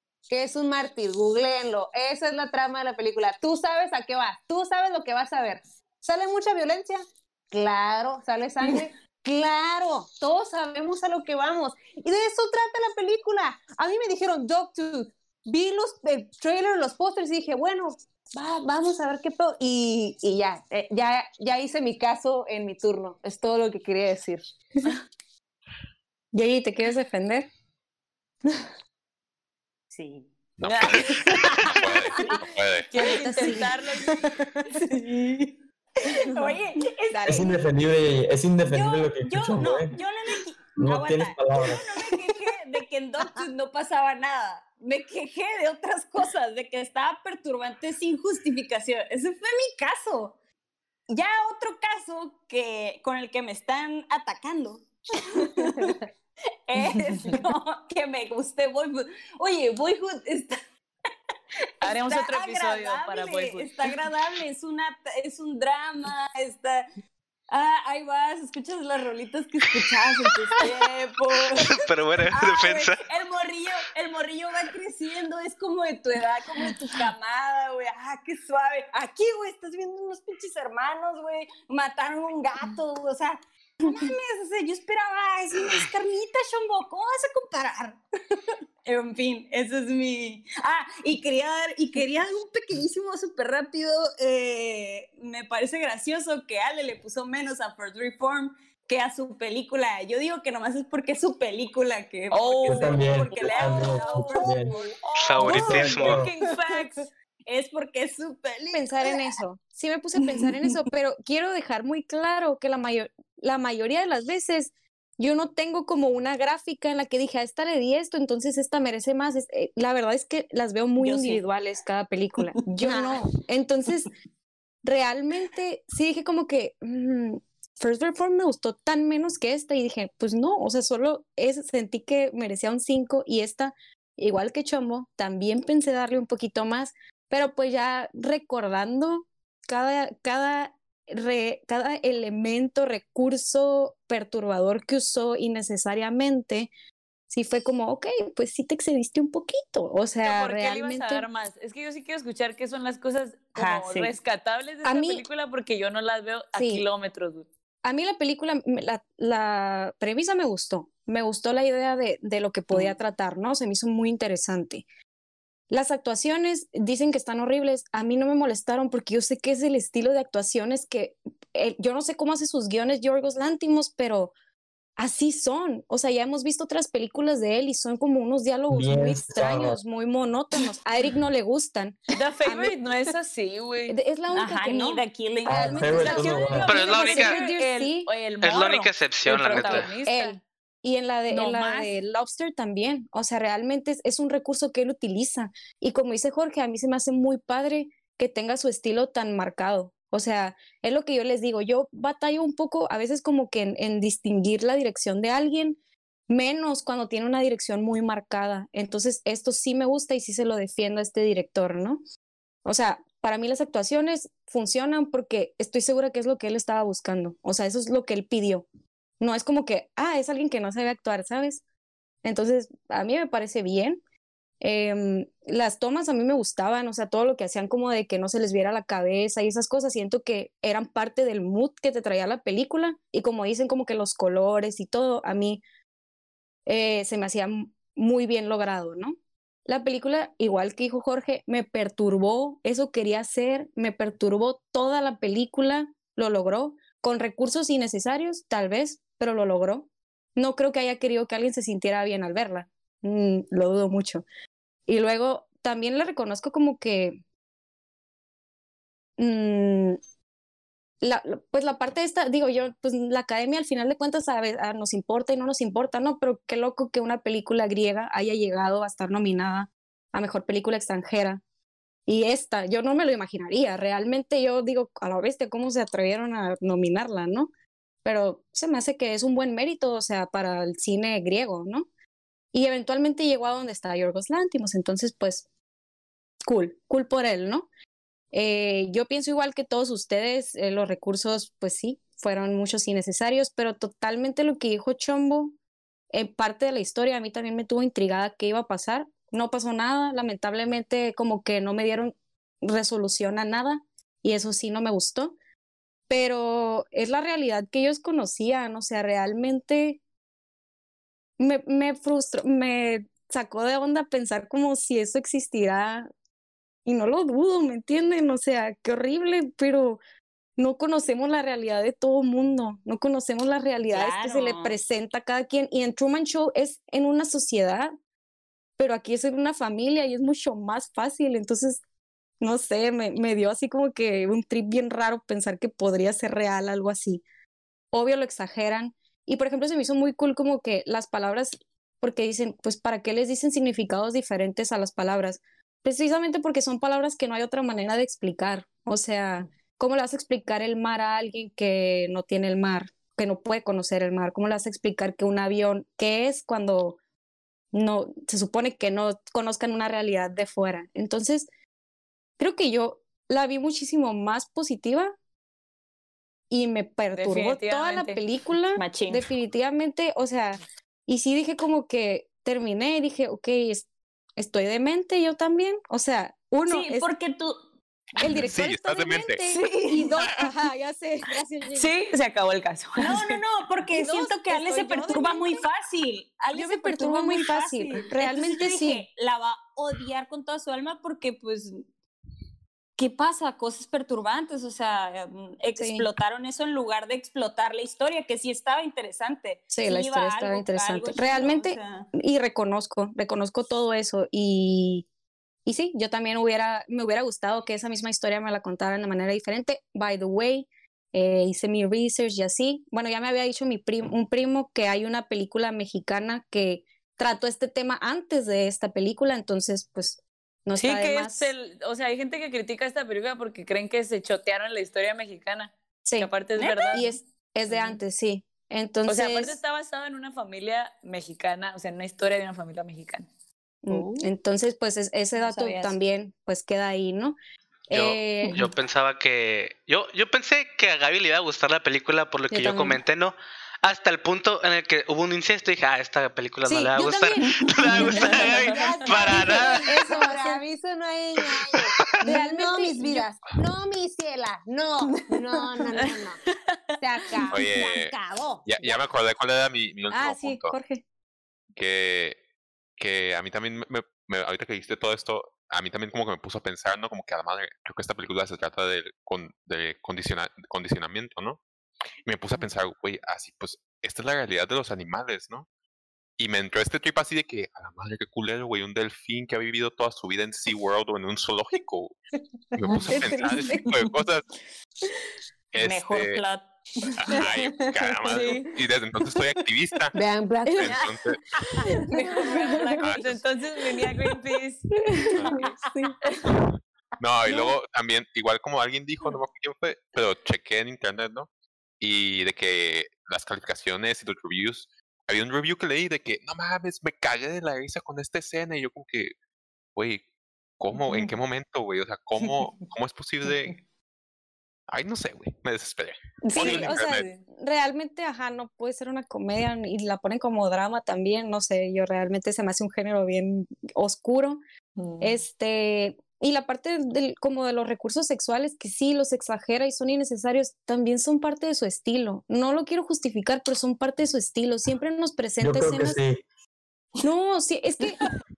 que es un mártir, googleenlo, esa es la trama de la película, tú sabes a qué va, tú sabes lo que vas a ver. ¿Sale mucha violencia? Claro, sale sangre. Claro, todos sabemos a lo que vamos. Y de eso trata la película. A mí me dijeron Dogtooth. Vi los el trailer, los pósters y dije, bueno, va, vamos a ver qué pedo. Y, y ya, eh, ya, ya hice mi caso en mi turno. Es todo lo que quería decir. ¿Y ¿te quieres defender? Sí. No puede. ¿Quieres intentarlo? Sí. Oye, es, es indefendible, es indefendible lo que yo, no, ¿eh? yo no me, no tienes palabras. Yo no me quejé de que en Dogtooth no pasaba nada. Me quejé de otras cosas, de que estaba perturbante sin justificación. Ese fue mi caso. Ya otro caso que, con el que me están atacando es no, que me guste Boyhood. Oye, Boyhood está... Haremos otro episodio para Boyhood. Está agradable, es, una, es un drama, está... Ah, ahí vas, escuchas las rolitas que escuchabas en tus tiempos. Pero bueno, defensa. el morrillo, el morrillo va creciendo, es como de tu edad, como de tu camada, güey. Ah, qué suave. Aquí, güey, estás viendo unos pinches hermanos, güey. Mataron un gato, o sea, no mames, o sea, yo esperaba, es, es carnita, Shombo, ¿cómo vas a comparar? en fin, ese es mi... Ah, y quería dar, y quería un pequeñísimo, súper rápido, eh, me parece gracioso que Ale le puso menos a First Reform, que a su película. Yo digo que nomás es porque es su película que Oh, porque, también, porque le ha gustado. Favoritismo. Oh, facts. Es porque es su película. pensar en eso. Sí me puse a pensar en eso, pero quiero dejar muy claro que la, mayor, la mayoría de las veces yo no tengo como una gráfica en la que dije, a esta le di esto, entonces esta merece más. Es- eh, la verdad es que las veo muy Yo sí. individuales cada película. Yo no. Entonces, realmente sí dije como que mm, First Reform me gustó tan menos que esta y dije, pues no, o sea, solo es, sentí que merecía un 5 y esta, igual que Chombo, también pensé darle un poquito más, pero pues ya recordando cada, cada, re- cada elemento, recurso perturbador que usó innecesariamente, sí fue como, ok, pues sí te excediste un poquito. O sea, ¿Por qué le ibas realmente. a dar más? Es que yo sí quiero escuchar qué son las cosas como sí. rescatables de A esta mí- película porque yo no las veo a Sí. kilómetros. A mí la película, la, la premisa me gustó. Me gustó la idea de, de lo que podía tratar, ¿no? Se me hizo muy interesante. Las actuaciones dicen que están horribles. A mí no me molestaron porque yo sé que es el estilo de actuaciones que eh, yo no sé cómo hace sus guiones Yorgos Lántimos, pero así son. O sea, ya hemos visto otras películas de él y son como unos diálogos Bien muy extraños, muy monótonos. A Eric no le gustan. The Favorite no es así, güey. Es la única Ajá, que ni no. The Killing. Ah. Pero es la única- Es la única excepción, la neta. Él. Y en la de, No en la de Lobster también. O sea, realmente es, es un recurso que él utiliza. Y como dice Jorge, a mí se me hace muy padre que tenga su estilo tan marcado. O sea, es lo que yo les digo. Yo batallo un poco a veces como que en, en distinguir la dirección de alguien, menos cuando tiene una dirección muy marcada. Entonces, esto sí me gusta y sí se lo defiendo a este director, ¿no? O sea, para mí las actuaciones funcionan porque estoy segura que es lo que él estaba buscando. O sea, eso es lo que él pidió. No es como que, ah, es alguien que no sabe actuar, ¿sabes? Entonces, a mí me parece bien. Em, las tomas a mí me gustaban, o sea, todo lo que hacían como de que no se les viera la cabeza y esas cosas, siento que eran parte del mood que te traía la película y como dicen como que los colores y todo, a mí eh, se me hacía muy bien logrado, ¿no? La película, igual que dijo Jorge, me perturbó, eso quería hacer, me perturbó toda la película, lo logró, con recursos innecesarios, tal vez, pero lo logró. No creo que haya querido que alguien se sintiera bien al verla, Mm, lo dudo mucho. Y luego también le reconozco como que mm, la, pues la parte esta, digo yo, pues la academia al final de cuentas a a nos importa y no nos importa, ¿no? Pero qué loco que una película griega haya llegado a estar nominada a mejor película extranjera. Y esta, yo no me lo imaginaría. Realmente yo digo, a la bestia, ¿cómo se atrevieron a nominarla, no? Pero se me hace que es un buen mérito, o sea, para el cine griego, ¿no? Y eventualmente llegó a donde está Yorgos Lantimos, entonces, pues, cool, cool por él, ¿no? Eh, yo pienso igual que todos ustedes, eh, los recursos, pues sí, fueron muchos innecesarios, pero totalmente lo que dijo Chombo, en parte de la historia, a mí también me tuvo intrigada qué iba a pasar. No pasó nada, lamentablemente como que no me dieron resolución a nada y eso sí no me gustó, pero es la realidad que ellos conocían, o sea, realmente me, me frustró, me sacó de onda pensar como si eso existirá y no lo dudo, ¿me entienden? O sea, qué horrible, pero no conocemos la realidad de todo mundo, no conocemos las realidades que se le presenta a cada quien. Y en Truman Show es en una sociedad, pero aquí es en una familia y es mucho más fácil. Entonces, no sé, me, me dio así como que un trip bien raro pensar que podría ser real algo así. Obvio lo exageran. Y por ejemplo, se me hizo muy cool como que las palabras, porque dicen, pues, ¿para qué les dicen significados diferentes a las palabras? Precisamente porque son palabras que no hay otra manera de explicar. O sea, ¿cómo le vas a explicar el mar a alguien que no tiene el mar, que no puede conocer el mar? ¿Cómo le vas a explicar que un avión, qué es cuando no, se supone que no conozcan una realidad de fuera? Entonces, creo que yo la vi muchísimo más positiva y me perturbó toda la película. Machín. Definitivamente, o sea, y sí dije como que terminé y dije, ok, es- estoy demente yo también. O sea, uno, sí, es- porque tú. el director Sí, está estás demente. demente. Y dos, ajá, ya sé, gracias. Sí, se acabó el caso. No, no, no, porque dos, siento que Ale se perturba demente. muy fácil. Ale Yo se me perturbo muy fácil, Entonces realmente yo sí. dije, La va a odiar con toda su alma porque, pues, ¿qué pasa? Cosas perturbantes, o sea, mm, explotaron eso en lugar de explotar la historia, que sí estaba interesante. Sí, la historia estaba interesante. Realmente, y reconozco, reconozco todo eso y, y sí, yo también hubiera, me hubiera gustado que esa misma historia me la contaran de manera diferente. By the way, eh, hice mi research y así. Bueno, ya me había dicho mi un primo que hay una película mexicana que trató este tema antes de esta película, entonces pues no sí, que es el, o sea, hay gente que critica esta película porque creen que se chotearon la historia mexicana. Sí. Que aparte es verdad. Y es, es de antes, sí. Entonces. O sea, aparte está basado en una familia mexicana, o sea, en una historia de una familia mexicana. Mm, oh. Entonces, pues ese dato también, pues queda ahí, ¿no? Yo, eh, yo pensaba que. Yo, yo pensé que a Gaby le iba a gustar la película por lo que yo comenté, ¿no? Hasta el punto en el que hubo un incesto y dije, ah, esta película no le va a gustar. No le va a gustar para nada. Eso, para mí eso no hay Realmente, no, mis vidas. No, mi ciela. No, no, no, no, no. Se acabó. Oye, se acabó. Ya, ya me acordé cuál era mi, mi último ah, sí, Jorge. Que, que a mí también, me, me, ahorita que dijiste todo esto, a mí también como que me puso a pensar, ¿no? Como que además creo que esta película se trata de, de condiciona, condicionamiento, ¿no? Y me puse a pensar, güey, así pues, esta es la realidad de los animales, ¿no? Y me entró este trip así de que, a la madre, qué culero, güey, un delfín que ha vivido toda su vida en SeaWorld o en un zoológico. Y me puse a pensar ese tipo de cosas. Mejor este, plot. Ay, caramba. Y desde entonces soy activista. Vean Black Entonces, ah, entonces venía Greenpeace. sí. No, y luego también, igual como alguien dijo, no me acuerdo quién fue, pero chequé en internet, ¿no? Y de que las calificaciones y los reviews, había un review que leí de que, no mames, me cagué de la risa con esta escena y yo como que, güey, ¿cómo? ¿En qué momento, güey? O sea, ¿cómo, cómo es posible? Ay, no sé, güey, me desesperé. Sí, o sea, realmente, ajá, no puede ser una comedia y la ponen como drama también, no sé, yo realmente se me hace un género bien oscuro. Mm. Este, y la parte del, como de los recursos sexuales, que sí los exagera y son innecesarios, también son parte de su estilo. No lo quiero justificar, pero son parte de su estilo. Siempre nos presenta escenas. sí. No, sí, es que.